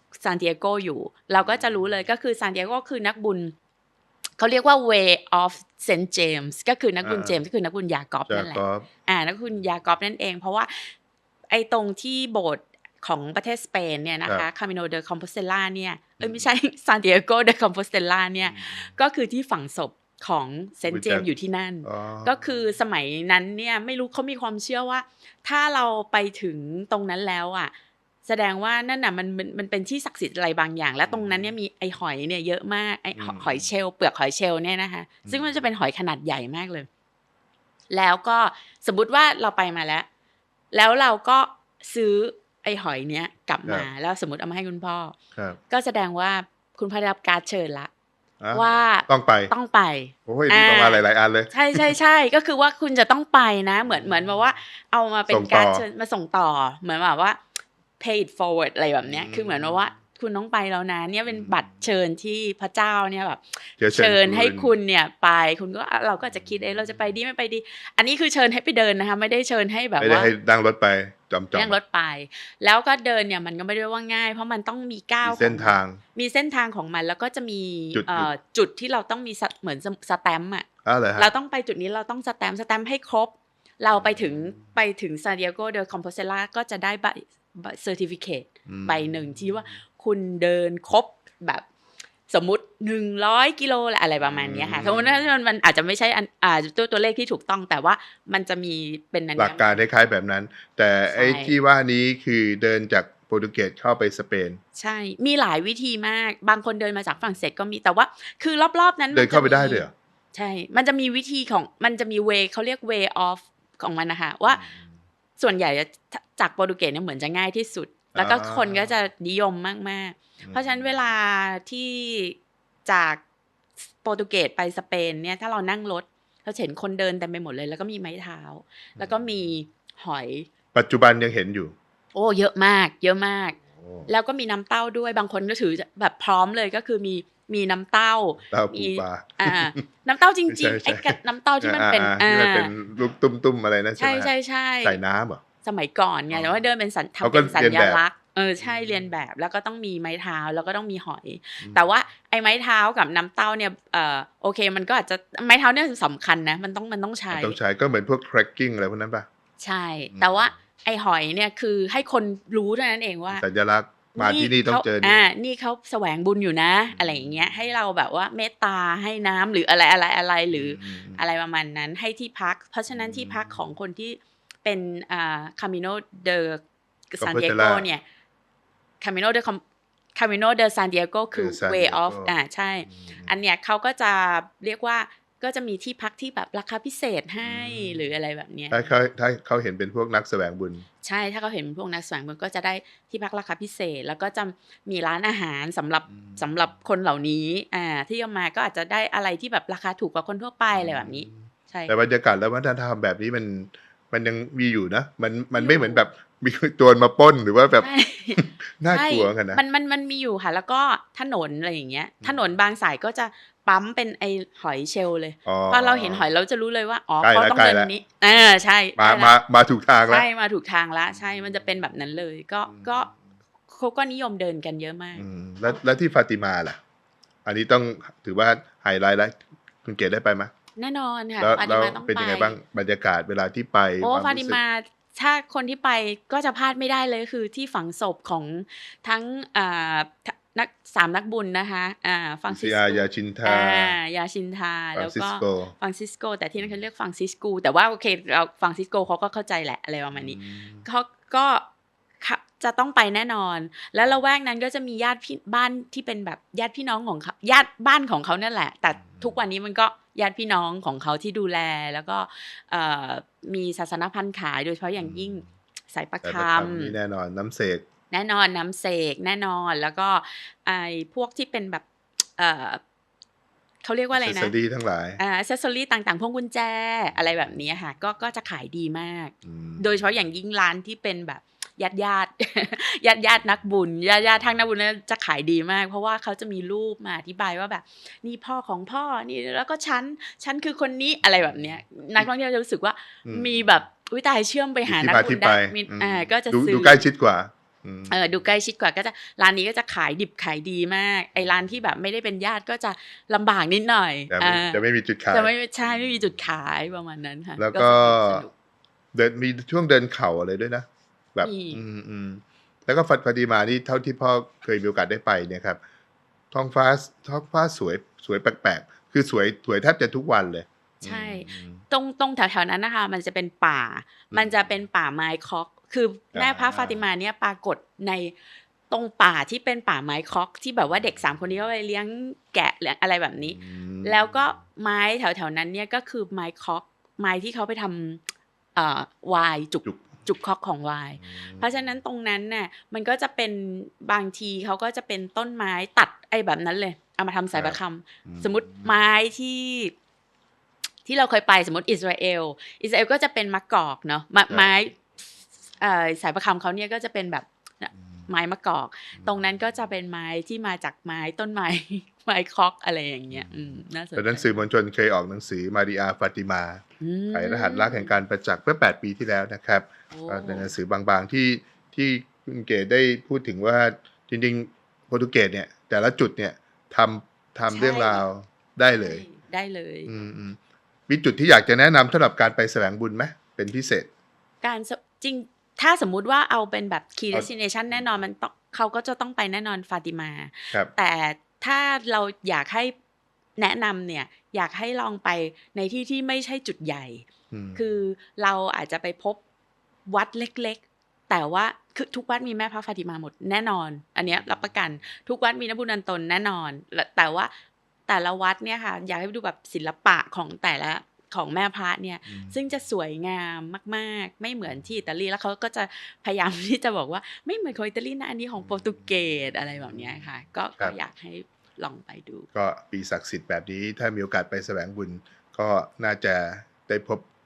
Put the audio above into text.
ซานติเอโกอยู่ เราก็จะรู้เลยก็คือซานติเอโกคือนักบุญเขาเรียกว่า way of Saint James ก็คือนักบุญอ่าเจมส์ก็คือนักบุญยากอบจานั่นแหละกอบอ่านักบุญยากอบนั่นเอง เพราะว่าไอ้ตรงที่โบสถ์ ของประเทศสเปนเนี่ยนะคะคามิโนเดอคอมโพสเตล่าเนี่ยเอ้ยไม่ใช่ซานติเอโกเดคอมโพสเตล่าเนี่ยก็คือที่ฝังศพของเซนต์เจมส์อยู่ที่นั่นอ๋อก็คือสมัยนั้นเนี่ยไม่รู้เขามีความเชื่อว่า ถ้าเราไปถึงตรงนั้นแล้วอะแสดงว่านั่นน่ะมันมันมันเป็นที่ศักดิ์สิทธิ์อะไรบางอย่าง และตรงนั้นเนี่ยมีไอหอยเนี่ยเยอะมากไอหอยหอยเชลล์เปลือกหอยเชลล์เนี่ยนะคะซึ่งมันจะเป็นหอยขนาดใหญ่มากเลย แล้วก็สมมติว่าเราไปมาแล้ว แล้วเราก็ซื้อ ไอหอยเนี้ยกลับมาแล้วสมมติเอามาให้คุณพ่อครับก็แสดงว่าคุณพ่อได้รับการดเชิญละอะว่าต้องไปต้องไปโอ้ยนี่ต้องมาหลายๆอันเลย ใช่ใช่ใช่ก็คือว่าคุณจะต้องไปนะ เหมือนเหมือนแบบว่า เอามาเป็นส่งต่อการดเชิญมาส่งต่อ เหมือนแบบว่า pay it forward อะไรแบบเนี้ยอืมคือเหมือนว่า คุณต้องไปแล้วนะเนี่ยเป็นบัตรเชิญที่พระเจ้าเนี่ยแบบเดี๋ยวเชิญให้คุณเนี่ยไปคุณก็เราก็อาจจะคิดเอ้เราจะไปดีไม่ไปดี อันนี้คือเชิญให้ไปเดินนะคะไม่ได้เชิญให้แบบไม่ได้ว่าให้นั่งรถไปจอมจอมนั่งรถไป แล้วก็เดินเนี่ยมันก็ไม่ได้ว่าง่าย เพราะมันต้องมีก้าวมีเส้นของทาง มีเส้นทางของมันแล้วก็จะมีจุดเอ่อจุดที่เราต้องมีสเหมือนสแตมป์อะอ้าวเหรอฮะเราต้องไปจุดนี้เราต้องสแตมป์สแตมป์ให้ครบ เราไปถึงไปถึงซาดิเอโกเดอคอมโพเซล่าก็จะได้ใบเซอร์ติฟิเคตอืมใบหนึ่งที่ว่า คุณเดินครบแบบสมมุติหนึ่งร้อยกิโลอะไรประมาณเนี้ยค่ะสมมติว่ามันมันอาจจะไม่ใช่อันอ่าตัวตัวเลขที่ถูกต้องแต่ว่ามันจะมีเป็นนันหลักการคล้ายๆแบบนั้น แต่ไอ้ใช่ที่ว่านี้คือเดินจากโปรตุเกสเข้าไปสเปน ใช่มีหลายวิธีมาก บางคนเดินมาจากฝรั่งเศสก็มีแต่ว่า คือรอบๆนั้นเดินเข้าไปมัจะได้มีเลยเหรอใช่ มันจะมีวิธีของมันจะมีเวเขาเรียก way of ของมันนะคะว่าส่วนใหญ่จะจากโปรตุเกสเนี่ยเหมือนจะง่ายที่สุด แล้วก็อ่าคนก็จะนิยมมาก ๆ เพราะฉะนั้นเวลาที่จากโปรตุเกสไปสเปนเนี่ยถ้าเรานั่งรถเราจะเห็นคนเดินเต็มไปหมดเลย แล้วก็มีไม้เท้า แล้วก็มีหอย ปัจจุบันยังเห็นอยู่ โอ้เยอะมาก เยอะมากโอ้แล้วก็มีน้ำเต้าด้วยบางคนก็ถือแบบพร้อมเลยก็คือมีมีน้ำเต้าเต้าปูมีปลาอ่า น้ำเต้าจใช่ริงๆใช่ไอ้กระน้ำเต้าที่มันเป็นอ่าอ่าที่มันเป็นลูกตุ้มๆอะไรนะใช่ใช่ไหมใช่ใช่ใส่น้ำเหรอ สมัยก่อนไงอ๋อแต่ว่าเดินเป็นสัญเขาทำก็เป็นสัเรียนญแบบลักษณ์เออใช่เรียนแบบแล้วก็ต้องมีไม้เท้าแล้วก็ต้องมีหอยอืมแต่ว่าไอ้ไม้เท้ากับน้ำเต้าเนี่ยเอ่อโอเค มันก็อาจจะไม้เท้าเนี่ยสำคัญนะมันต้องมันต้องใช้มันต้องใช้ก็เหมือนพวก tracking อะไรพวกนั้นป่ะใช่อืมแต่ว่าไอ้หอยเนี่ยคือให้คนรู้เท่านั้นเองว่า สัญลักษณ์มาที่นี่ต้องเจอขานี่อ่านี่เขาแสวงบุญอยู่นะ อะไรอย่างเงี้ยให้เราแบบว่าเมตตาให้น้ำหรืออะไรอะไรอะไรหรือมอะไรประมาณนั้นให้ที่พัก เพราะฉะนั้นที่พักของคนที่ เป็นอ่าคามิโนเดอซานดิเอโก Compostela เนี่ยคามิโนเดอคามิโนเดอซานดิเอโกคือคือ San way Diego of อ่าใช่ อันเนี้ยเขาก็จะเรียกว่าก็จะมีที่พักที่แบบราคาพิเศษให้อืมหรืออะไรแบบเนี้ยถ้าเขาถ้าเขาเห็นเป็นพวกนักแสวงบุญ ใช่ถ้าเขาเห็นพวกนักแสวงบุญก็จะได้ที่พักราคาพิเศษ แล้วก็จะมีร้านอาหารสำหรับอืมสำหรับคนเหล่านี้อ่าที่เอามาก็อาจจะได้อะไรที่แบบราคาถูกกว่าคนทั่วไปอะไรแบบนี้ ใช่แต่บรรยากาศและวัฒนธรรมแบบนี้มัน มันยังมีอยู่นะ มันมันไม่เหมือนแบบมีโจรมาปล้นหรือว่าแบบใช่น่ากลัวกันนะมันมันมันมีอยู่ค่ะ แล้วก็ถนนอะไรอย่างเงี้ยอืมถนนบางสายก็จะปั๊มเป็นไอหอยเชลล์เลยอ๋อพอเราเห็นหอยเราจะรู้เลยว่าอ๋อใกล้เขาแล้วต้องใกล้เดินแล้วนี้อ่าใช่มาใช่มาแล้วมาถูกทางแล้วใช่มาถูกทางละใช่มันจะเป็นแบบนั้นเลย ก็ก็เขาก็นิยมเดินกันเยอะมากอืมแล้วแล้วที่ฟาติมาล่ะ อันนี้ต้องถือว่าไฮไลท์แล้วคุณเกดได้ไปไหม แน่นอนค่ะแล้วฟาติแล้วมาต้องเป็นยังไงไปบ้างบรรยากาศเวลาที่ไปโอ้ควฟารู้ติสึกมาถ้าคนที่ไปก็จะพลาดไม่ได้เลยคือที่ฝังศพของทั้งอ่าทนักสามนักบุญนะคะอ่าฟังซิซีสอาโกยาชินทาอ่ายาชินทาฟรานแล้วซิก็สโกฟังซิสโก แต่ที่นั่นเขาเรียกฟังซิสกูแต่ว่าโอเคเราฟังซิสโกเขาก็เข้าใจแหละอะไรประมาณนี้อืมเขาก็ค่ะจะต้องไปแน่นอน แล้วละแวกนั้นก็จะมีญาติพี่บ้านที่เป็นแบบญาติพี่น้องของเขาญาติบ้านของเขานั่นแหละ แต่ทุกวันนี้มันก็ ญาติพี่น้องของเขาที่ดูแล แล้วก็เอ่อมีศาสนพันธ์ขายโดยเฉพาะอย่างยิ่งสายประแต่คประคำนี่แน่นอนน้ำเสกำแน่นอนน้ำเสกแน่นอนแล้วก็ไอ้พวกที่เป็นแบบเอ่อเขาเรียกว่าอะไรนะเซสดีทั้งหลายอ่าอ c เซสซอรี่ต่างๆ พวงกุญแจอะไรแบบนี้ค่ะ ก็ก็จะขายดีมากอืมโดยเฉพาะอย่างยิ่งร้านที่เป็นแบบ ญาติญาติญาติญาตินักบุญญาติญาติทางนักบุญนั้นจะขายดีมาก เพราะว่าเขาจะมีรูปมาอธิบายว่าแบบ นี่พ่อของพ่อนี่แล้วก็ฉันฉันคือคนนี้อะไรแบบเนี้ย นักท่องเที่ยวจะรู้สึกว่าอืมมีแบบวิตายเชื่อมไปหาที่นักมาบุที่ญไปได้มีอืมอ่าก็จะดูซื้อดูใกล้ชิดกว่าอืมเออดูใกล้ชิดกว่าก็จะร้านนี้ก็จะขายดิบขายดีมากไอ้ร้านที่แบบไม่ได้เป็นญาติก็จะลำบากนิดหน่อยจะไม่อ่าจะไม่มีจุดขายจะไม่ใช่ไม่มีจุดขายประมาณนั้นค่ะแล้วก็สนุกเดินมีช่วงเดินเข่าอะไรด้วยนะ แบบมีอืมอืมแล้วก็ฟัดพอดีมานี่เท่าที่พ่อเคยมีโอกาสได้ไปเนี่ยครับ ท้องฟ้าท้องฟ้าสวยสวยแปลกๆ คือสวยสวยแทบจะทุกวันเลย ใช่อืมตรงตรงแถวๆนั้นนะคะ มันจะเป็นป่ามมันจะเป็นป่าไม้คอก คือแม่พระอ่าฟาติมาเนี่ยปรากฏในตรงป่าที่เป็นป่าไม้คอก ที่แบบว่าเด็กสามคนนี้ก็ไปเลี้ยงแกะเลี้ยงอะไรแบบนี้อืมแล้วก็ไม้แถวๆนั้นเนี่ยก็คือไม้คอก ไม้ที่เขาไปทำเอ่อไวายจุก จุกจุกคอกของไวายอืมเพราะฉะนั้นตรงนั้นน่ะมันก็จะเป็นบางทีเขาก็จะเป็นต้นไม้ตัดไอ้แบบนั้นเลย เอามาทำสายประคำสมมติไม้ที่ที่เราเคยไปสมมติอิสราเอลอิสราเอลก็จะเป็นมะกอกเนาะไม้ไม้เอ่อสายประคำเขาเนี่ยก็จะเป็นแบบ ไม้มะกอก ตรงนั้นก็จะเป็นไม้ที่มาจากไม้ต้นไม้ไม้คอกอะไรอย่างเงี้ยอืมน่าสนตอนใจนั้นสื่อมวลชนเคยออกหนังสือมาริอาฟาติมาอืมไขรหัสรักแห่งการประจักษ์เมื่อ 8 ปีที่แล้วนะครับโอ้ก็เป็นหนังสือบางๆที่ที่คุณเกดได้พูดถึงว่าจริงๆโปรตุเกสเนี่ย แต่ละจุดเนี่ยทำทำเรื่องราวได้เลย ได้เลยอืมอืมมีจุดที่อยากจะแนะนำสำหรับการไปแสวงบุญไหมเป็นพิเศษ การสจริง ถ้าสมมุติว่าเอาเป็นแบบ key เอา destination แน่นอนมันต้องเขาก็จะต้องไปแน่นอนฟาติมาครับแต่ถ้าเราอยากให้แนะนำเนี่ยอยากให้ลองไปในที่ที่ไม่ใช่จุดใหญ่มคือเราอาจจะไปพบวัดเล็กๆ แต่ว่าคือทุกวัดมีแม่พระฟาติมาหมดแน่นอน อันเนี้ยรับประกัน ทุกวัดมีนบุญนันตนแน่นอนและแต่ว่าแต่ละวัดเนี่ยค่ะ อยากให้ไปดูแบบศิลปะของแต่ละ ของแม่พระเนี่ยอืมซึ่งจะสวยงามมาก ๆ ไม่เหมือนที่อิตาลีแล้วเขาก็จะพยายามที่จะบอกว่าไม่เหมือนของอิตาลีนะอันนี้ของโปรตุเกสอะไรแบบเนี้ยค่ะ ก็ครัก็บอยากให้ลองไปดู ก็ปีศักดิ์สิทธิ์แบบนี้ถ้ามีโอกาสไปแสวงบุญก็น่าจะได้พบ